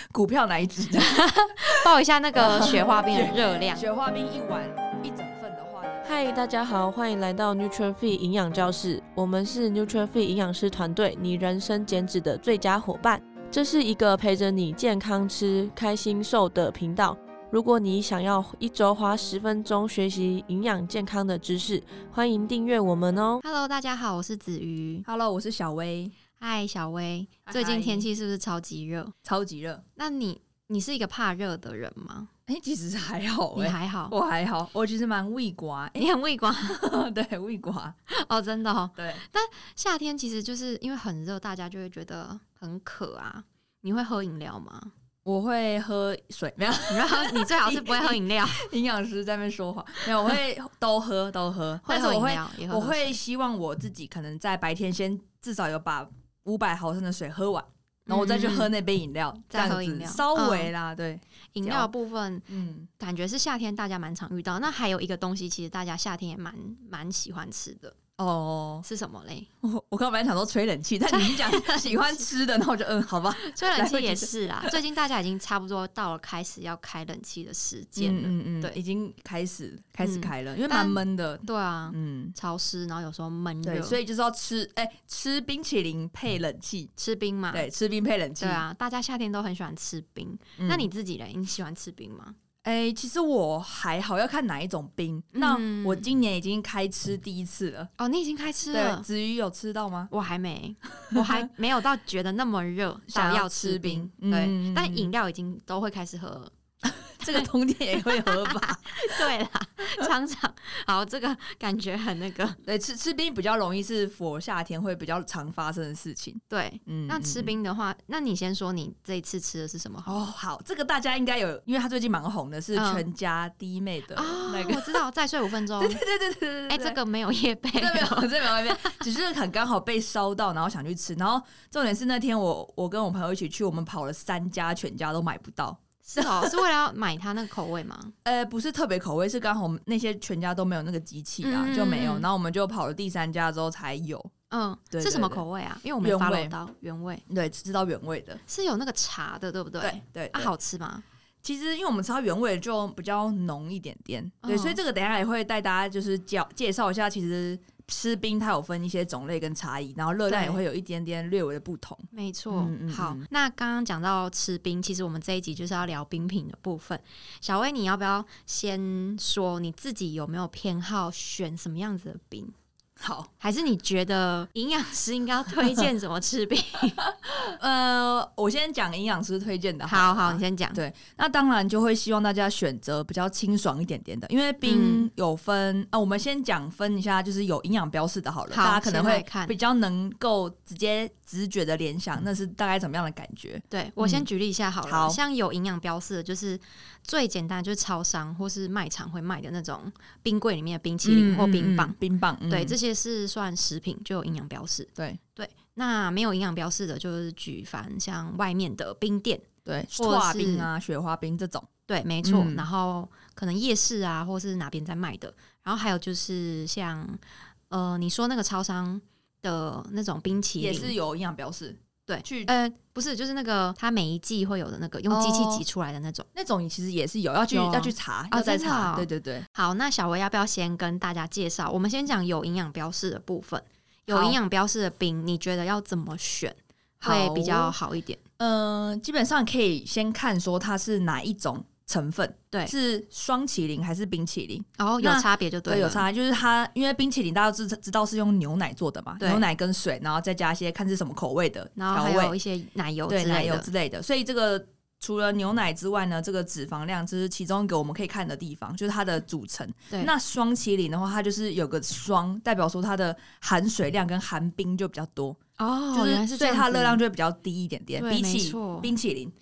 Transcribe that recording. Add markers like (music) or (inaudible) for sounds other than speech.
股票哪一 (laughs) 只？报一下那 (laughs) 个雪花冰的热量。雪花冰一碗一整份的话，嗨，大家好，欢迎来到 Nutrify 营养教室。我们是 Nutrify 营养师团队，你人生减脂的最佳伙伴。这是一个陪着你健康吃、开心瘦的频道。如果你想要一周花十分钟学习营养健康的知识，欢迎订阅我们哦。 Hello，大家好，我是子瑜。 Hello，我是小薇，嗨，小薇，啊嗨最近天气是不是超级热？超级热。那你你是一个怕热的人吗？哎、其实还好、你哎，还好，我还好，我其实蛮畏瓜，哎、你很畏光 (laughs) (laughs) 对，畏瓜，哦，真的哦。对，夏天其实就是因为很热，大家就会觉得很渴啊。你会喝饮料吗？我会喝水，没有你会喝？你最好是不会喝饮料， (laughs) 营养师在那边说话，没有，我会都喝都喝，会但是喝我饮 (laughs) 会料也喝我喝水会希望我自己可能在白天先至少有把五百毫升的水喝完，然后我再去嗯喝那杯饮料，嗯这再样喝饮子料稍微啦，对，饮料的部分嗯，感觉是夏天大家蛮常遇到。那还有一个东西，其实大家夏天也蛮蛮喜欢吃的，哦，是什么嘞？ (laughs) 我我刚本来想说吹冷气，但你一讲喜欢吃的，那我就嗯，好吧，吹冷气来也是啦，最近大家已经差不多到了开始要开冷气的时间了。嗯嗯，对已经开始开始嗯开了，因为但蛮闷的，对啊，嗯，潮湿，然后有时候闷对，嗯热，所以以就是要吃，哎、吃冰淇淋配冷气，吃冰嘛。嗯对，吃冰配冷气，对，啊，大家夏天都很喜欢吃冰。嗯那你自己嘞，你喜欢吃冰吗？哎、其实我还好，要看哪一种冰。那嗯我今年已经开吃第一次了。哦，你已经开吃对，了。子瑜有吃到 (laughs) 吗？我还没，我还没有到觉得那么 (laughs) 热想到要要吃吃冰冰，对，嗯但饮料已经都会开始喝 (laughs) 了。这个冬天也会喝吧？ (laughs) 对啦，常常好，这个感觉很那个。对，吃 (laughs) 吃冰比较容易是佛夏天会比较常发生的事情。对，嗯，那吃嗯冰的话，那你先说你这一次吃的是什么好？哦，好，这个大家应该有，因为他最近蛮红的，是嗯全家弟妹的啊，那个。 (laughs) 我知道，再睡五分钟对。对对对对对对。哎，对这个没有夜哦杯， (laughs) 这没有，这没有，这没有，只是很刚好被烧到，然后想去吃。然后重点是那天我我跟我朋友一起去，我们跑了三家，全家都买不到。 (laughs) 是哦，是为了要买它那个口味吗？呃，不是特别口味，是刚好我们那些全家都没有那个机器啊，嗯就没有。嗯嗯然后我们就跑了第三家之后才有，嗯，对是什么对对口味啊？因为我没有原 follow 味到原味，对，吃到原味的。是有那个茶的，对不对？对对啊，对好吃吗？其实因为我们吃到原味就比较浓一点点，对，嗯所以这个等一下也会带大家就是教介绍一下，其实吃冰它有分一些种类跟差异，然后热量对也会有一点点略微的不同。没错，嗯嗯好嗯，那刚刚讲到吃冰，其实我们这一集就是要聊冰品的部分。小薇，你要不要先说你自己有没有偏好选什么样子的冰？好，还是你觉得营养师应该要推荐怎么吃 (laughs) 冰？呃，我先讲营养师推荐的好了好，你先讲。对那当然就会希望大家选择比较清爽一点点的，因为冰嗯有分、啊，我们先讲分一下，就是有营养标示的好了，好大家可能先来会看比较能够直接直觉的联想，那是大概怎么样的感觉？对我先嗯举例一下好了，好像有营养标示的，就是最简单就是超商或是卖场会卖的那种冰柜里面的冰淇淋或冰棒，嗯嗯冰棒，嗯对，这些是算食品，就有营养标示。对对，那没有营养标示的，就是举凡像外面的冰店，对，或者化是冰啊、雪花冰这种，对，没错。嗯然后可能夜市啊，或是哪边在卖的。然后还有就是像呃，你说那个超商的那种冰淇淋，也是有营养标示。对去、呃，不是，就是那个它每一季会有的那个用机器哦挤出来的那种。那种其实也是有要去有啊要去查，哦要再真的查，哦对对对，好，那小维要不要先跟大家介绍？我们先讲有营养标示的部分。有好营养标示的冰，你觉得要怎么选会比较好一点？嗯、呃基本上可以先看说它是哪一种成分，对是双麒麟还是冰淇淋？然后有那差别就对对，了，有差，就是它因为冰淇淋大家都知知道是用牛奶做的嘛，对牛奶跟水，然后再加一些看是什么口味的然后调还有味，一些奶油之对奶类油的。之类的，所以这个。除了牛奶之外呢，这个脂肪量这是其中一个我们可以看的地方，就是它的组成。对，那双麒麟的话，它就是有个双，代表说它的含水量跟含冰就比较多，哦，就原来是是这所样以它子热量就会比较低一点点，对比没起错冰淇淋。